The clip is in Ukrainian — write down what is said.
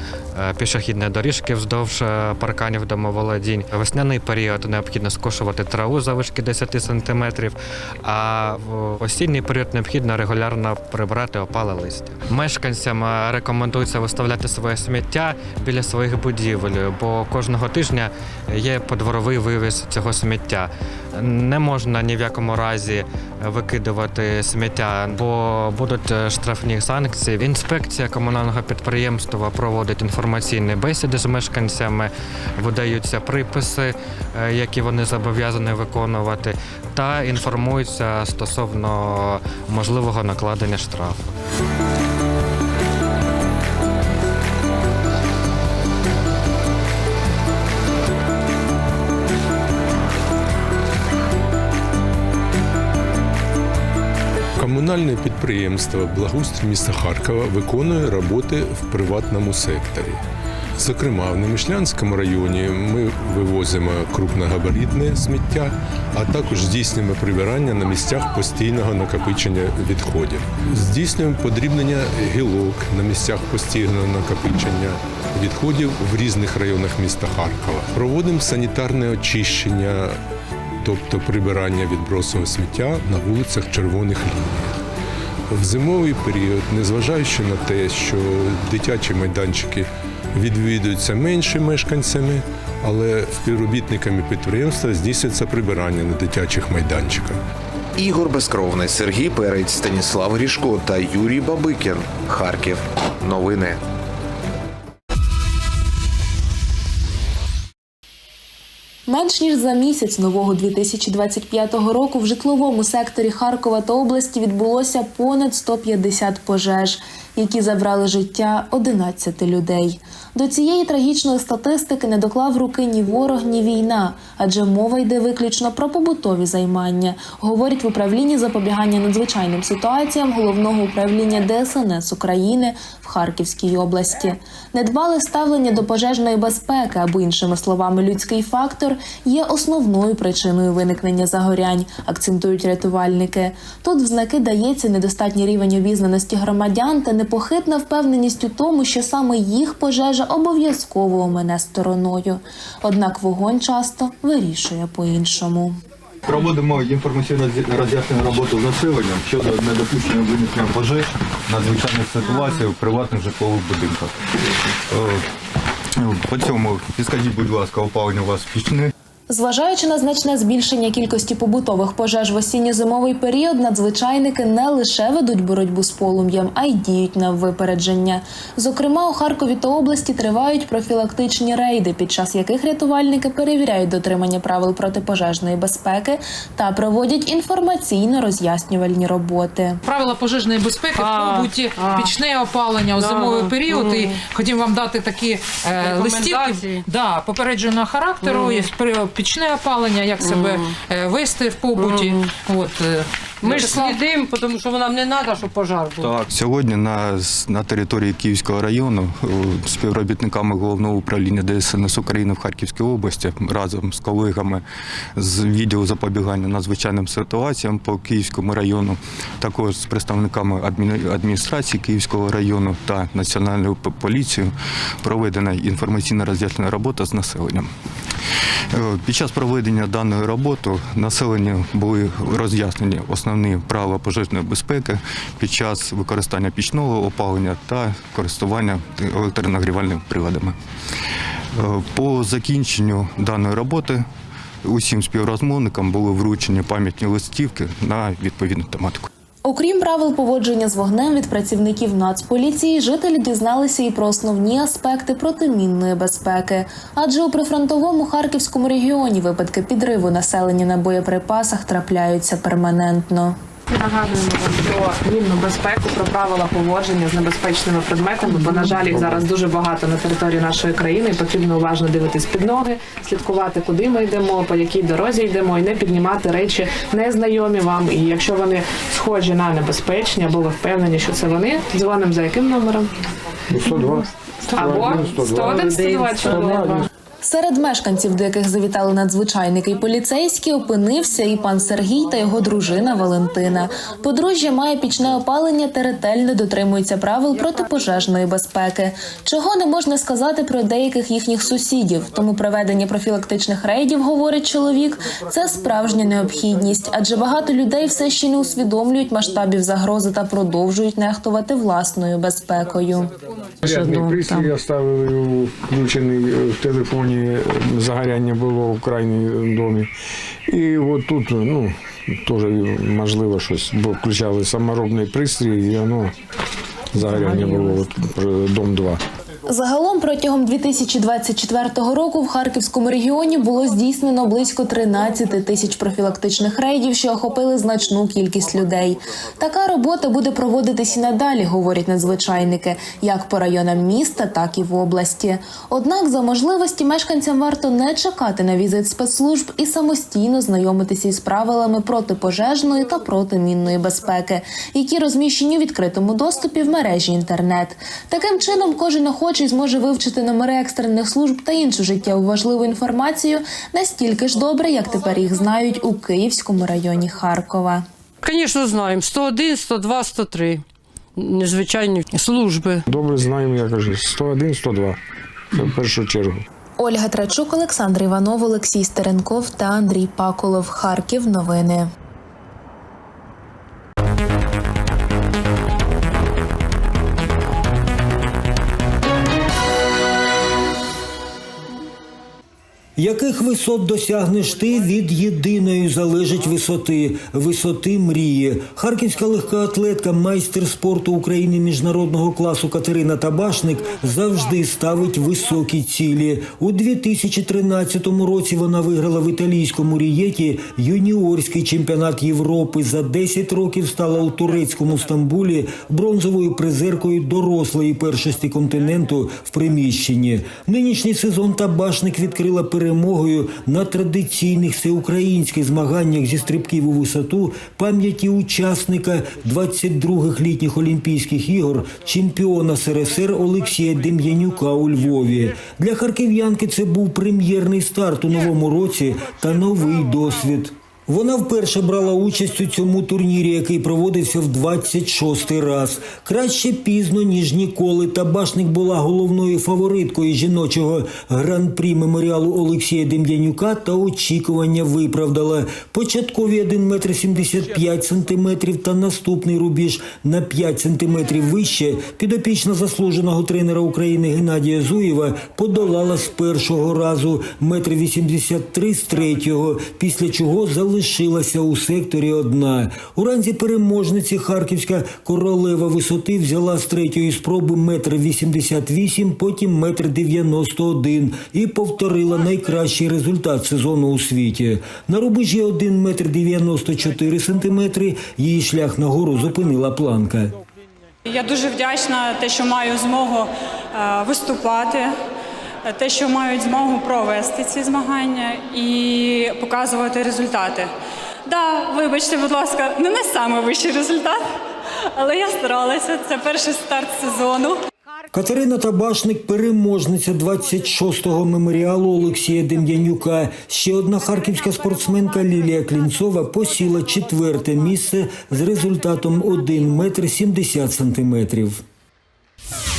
пішохідні доріжки вздовж е, парканів домоволодінь. Весняний період необхідно скошувати траву завишки 10 см, а в осінній період необхідно регулярно прибирати опале листя. Мешканцям е, рекомендується виставляти своє сміття біля своїх будівель, бо кожного тижня є подворовий вивіз цього сміття. Не можна ні в якому разі викидувати сміття, бо будуть е, штрафні санкції. Інспекція комунального підприємства проводить інформаційні бесіди з мешканцями, видаються приписи, е, які вони зобов'язані виконувати, та інформуються стосовно можливого накладення штрафу. Комунальне підприємство Благоустрій міста Харкова виконує роботи в приватному секторі. Зокрема, в Немишлянському районі ми вивозимо крупногабаритне сміття, а також здійснюємо прибирання на місцях постійного накопичення відходів. Здійснюємо подрібнення гілок на місцях постійного накопичення відходів в різних районах міста Харкова. Проводимо санітарне очищення тобто прибирання відбросового сміття на вулицях червоних ліній. В зимовий період, незважаючи на те, що дитячі майданчики відвідуються менше мешканцями, але співробітниками підприємства здійснюється прибирання на дитячих майданчиках. Ігор Безкровний, Сергій Перець, Станіслав Грішко та Юрій Бабикін. Харків. Новини. Менш ніж за місяць нового 2025 року в житловому секторі Харкова та області відбулося понад 150 пожеж, які забрали життя 11 людей. До цієї трагічної статистики не доклав руки ні ворог, ні війна, адже мова йде виключно про побутові займання, говорять в управлінні запобігання надзвичайним ситуаціям головного управління ДСНС України в Харківській області. Недбале ставлення до пожежної безпеки, або іншими словами, людський фактор є основною причиною виникнення загорянь, акцентують рятувальники. Тут в знаки дається недостатній рівень обізнаності громадян та непохитна впевненість у тому, що саме їх пожежа обов'язково омине стороною. Однак вогонь часто вирішує по-іншому. Проводимо інформаційно роз'яснену роботу з населенням щодо недопущення виникнення пожеж надзвичайних ситуацій у приватних житлових будинках. Е, По цьому підскажіть, будь ласка, опалення у вас пічне. Зважаючи на значне збільшення кількості побутових пожеж в осінньо-зимовий період, надзвичайники не лише ведуть боротьбу з полум'ям, а й діють на випередження. Зокрема, у Харкові та області тривають профілактичні рейди, під час яких рятувальники перевіряють дотримання правил протипожежної безпеки та проводять інформаційно-роз'яснювальні роботи. Правила пожежної безпеки в побуті, пічне опалення у зимовий період. І хотім вам дати такі е, листівки да, попередженого характеру, пічне опалення, як себе е, вести в побуті. От, е, Ми ж слідимо, тому що нам не треба, щоб пожар був. Так, сьогодні на, на території Київського району е, співробітниками головного управління ДСНС України в Харківській області разом з колегами з відділу запобігання надзвичайним ситуаціям по Київському району, також з представниками адмі- адміністрації Київського району та Національною п- поліцією проведена інформаційна роз'яснена робота з населенням. Е, Під час проведення даної роботи населенню були роз'яснені основні правила пожежної безпеки під час використання пічного опалення та користування електронагрівальними приладами. Е, По закінченню даної роботи усім співрозмовникам були вручені пам'ятні листівки на відповідну тематику. Окрім правил поводження з вогнем від працівників Нацполіції, жителі дізналися і про основні аспекти протимінної безпеки. Адже у прифронтовому харківському регіоні випадки підриву населення на боєприпасах трапляються перманентно. Нагадуємо вам про мінну безпеку, про правила поводження з небезпечними предметами, бо на жаль їх зараз дуже багато на території нашої країни. і Потрібно уважно дивитись під ноги, слідкувати, куди ми йдемо, по якій дорозі йдемо, і не піднімати речі незнайомі вам. І якщо вони схожі на небезпечні, або ви впевнені, що це вони, дзвонимо за яким номером? 102. Або 101, 102, чудово. Серед мешканців, до яких завітали надзвичайники і поліцейські, опинився і пан Сергій та його дружина Валентина. Подружжя має пічне опалення та ретельно дотримується правил протипожежної безпеки. Чого не можна сказати про деяких їхніх сусідів. Тому проведення профілактичних рейдів, говорить чоловік, це справжня необхідність, адже багато людей все ще не усвідомлюють масштабів загрози та продовжують нехтувати власною безпекою. Пристрій оставили включений е, в телефоні, е, загоряння було в крайній домі. І от тут, ну, теж можливо щось, бо включали саморобний пристрій, і воно загоряння було от, дом 2. Загалом протягом 2024 року в Харківському регіоні було здійснено близько 13 тисяч профілактичних рейдів, що охопили значну кількість людей. Така робота буде проводитись і надалі, говорять надзвичайники, як по районам міста, так і в області. Однак за можливості мешканцям варто не чекати на візит спецслужб і самостійно знайомитися із правилами протипожежної та протимінної безпеки, які розміщені у відкритому доступі в мережі інтернет. Таким чином, кожен охочий зможе вивчити номери екстрених служб та іншу життєву важливу інформацію настільки ж добре, як тепер їх знають у Київському районі Харкова. Звісно, знаємо. 101, 102, 103. Незвичайні служби. Добре знаємо, я кажу, 101, 102. Це в першу чергу. Ольга Трачук, Олександр Іванов, Олексій Стеренков та Андрій Паколов. Харків. Новини. Яких висот досягнеш ти від єдиної залежить висоти, висоти мрії. Харківська легкоатлетка, майстер спорту України міжнародного класу Катерина Табашник завжди ставить високі цілі. У 2013 році вона виграла в італійському рієті юніорський чемпіонат Європи. За 10 років стала у турецькому Стамбулі бронзовою призеркою дорослої першості континенту в приміщенні. Нинішній сезон Табашник відкрила перемогою на традиційних всеукраїнських змаганнях зі стрибків у висоту пам'яті учасника 22-х літніх Олімпійських ігор, чемпіона СРСР Олексія Дем'янюка у Львові. Для харків'янки це був прем'єрний старт у новому році та новий досвід. Вона вперше брала участь у цьому турнірі, який проводився в 26-й раз. Краще пізно ніж ніколи. Табашник була головною фавориткою жіночого гран-прі меморіалу Олексія Дем'янюка та очікування виправдала. Початкові 1 метр 75 сантиметрів та наступний рубіж на 5 сантиметрів вище підопічна заслуженого тренера України Геннадія Зуєва подолала з першого разу метр 83 з третього, після чого залишилася у секторі одна. У ранзі переможниці харківська королева висоти взяла з третьої спроби метр 88, потім метр 91 і повторила найкращий результат сезону у світі. На рубежі 1 метр 94 сантиметри її шлях нагору зупинила планка. Я дуже вдячна те, що маю змогу е, виступати, те, що мають змогу провести ці змагання і показувати результати. Да, вибачте, будь ласка, не найвищий результат, але я старалася. Це перший старт сезону. Катерина Табашник переможниця 26-го меморіалу Олексія Дем'янюка. Ще одна харківська спортсменка Лілія Клінцова посіла четверте місце з результатом 1 метр 70 сантиметрів.